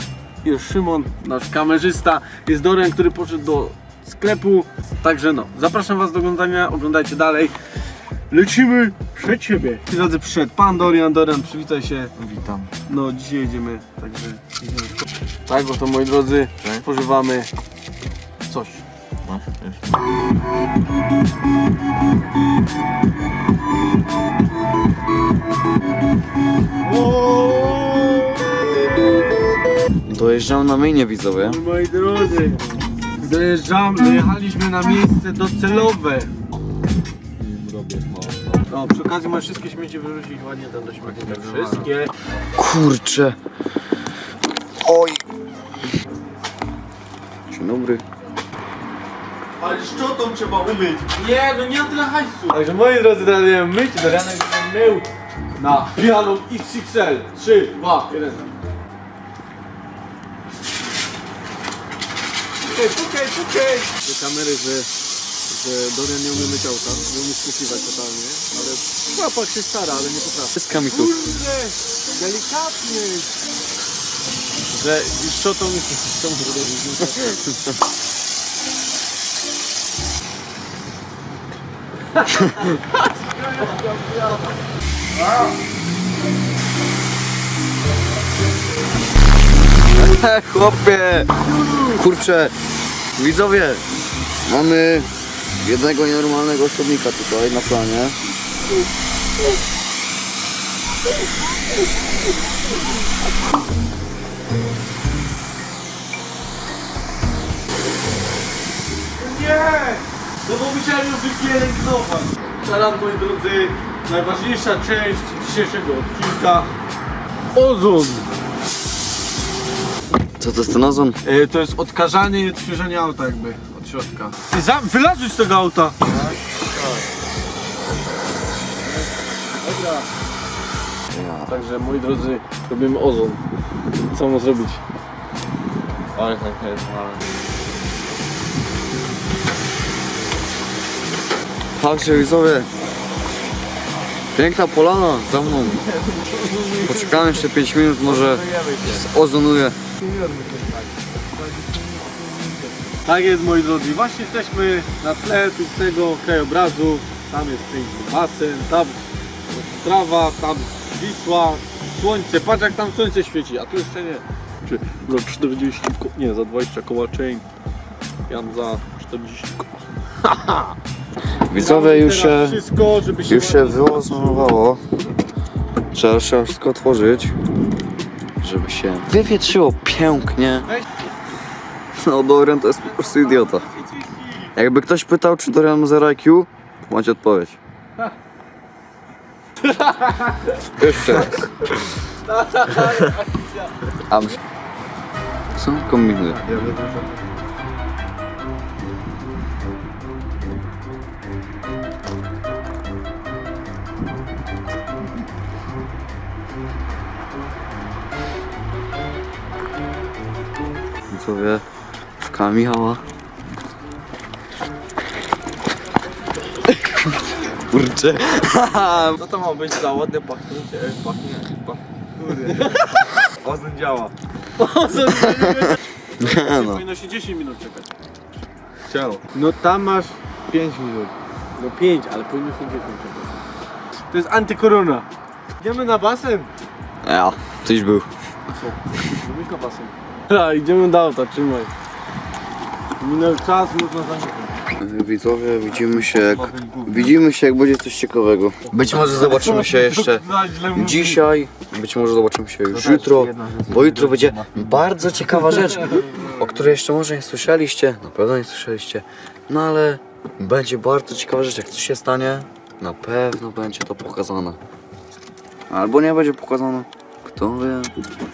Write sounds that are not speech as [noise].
jest Szymon, nasz kamerzysta, jest Dorian, który poszedł do sklepu. Także no, zapraszam was do oglądania, oglądajcie dalej. Lecimy przed siebie. Moi drodzy, przyszedł pan Dorian. Dorian, przywitaj się. Witam. No, dzisiaj jedziemy, także jedziemy. Tak, bo to moi drodzy, spożywamy coś. Masz? Jeszcze. Dojeżdżam na minie widzowie. Moi drodzy, dojeżdżamy, dojechaliśmy na miejsce docelowe. No, przy okazji możesz wszystkie śmieci wyrzucić ładnie tam do śmietnika. Wszystkie. Kurczę. Oj. Dzień dobry. Ale szczotą trzeba umyć. Nie, no nie na tyle hajsu. Także moi drodzy, teraz będziemy myć, Dorianek będzie mył na pianą XXL. 3, 2, 1. Pukaj, pukaj, pukaj. Do kamery, że, że Dorian nie umie myć auta, nie umie skusiwać totalnie, ale chłopak się stara, ale nie potrafi. Mi tu. Kurde, delikatny. Że szczotą nie chcą. Chłopie. Kurczę. Widzowie. Mamy jednego nienormalnego osobnika tutaj na planie. Nie! No bo musiałem ją wypielęgnować. Teraz moi drodzy, najważniejsza część dzisiejszego odcinka. Ozon. Co to jest ten ozon? E, to jest odkażanie i odświeżenie auta jakby środka. Ty za, wylazłeś z tego auta! Ja. Także moi drodzy, robimy ozon. Co mam zrobić? Ale tak jest, ale... Patrzcie widzowie. Piękna polana za mną. Poczekamy jeszcze 5 minut, może się ozonuje. Tak jest moi drodzy, właśnie jesteśmy na tle tu tego krajobrazu. Tam jest piękny basen, tam trawa, tam Wisła, słońce. Patrz jak tam słońce świeci, a tu jeszcze nie. Czy za 40, ko- nie za 20 koła chain. Jan za 40 koła. [laughs] Widzowie już się... Wszystko, żeby się Już się. Trzeba, trzeba wszystko otworzyć, żeby się wywietrzyło pięknie. [laughs] No Dorian to jest po prostu idiota. Jakby ktoś pytał, czy Dorian ma 0 IQ, macie odpowiedź. [laughs] Jeszcze raz. Co on kombinuje? Widzowie, szukamy Michała. Kurczę. [laughs] Co to ma być za ładne pachnięcie? E, Pachnie, pachnie. [laughs] Ozon działa. no. [laughs] Powinno się 10 minut czekać. Chciał. No tam masz 5 minut. No 5, ale powinno się 10 czekać. To jest antykorona. Idziemy na basen. Ja, tyś był. Zamyka basen. A, idziemy do auta, trzymaj. Minął czas, można zamykać. Widzowie, widzimy się jak... Widzimy się jak będzie coś ciekawego. Być może zobaczymy się jeszcze dzisiaj, być może zobaczymy się już jutro, bo jutro będzie bardzo ciekawa rzecz, o której jeszcze może nie słyszeliście, na pewno nie słyszeliście, no ale będzie bardzo ciekawa rzecz, jak coś się stanie, na pewno będzie to pokazane. Albo nie będzie pokazane, kto wie,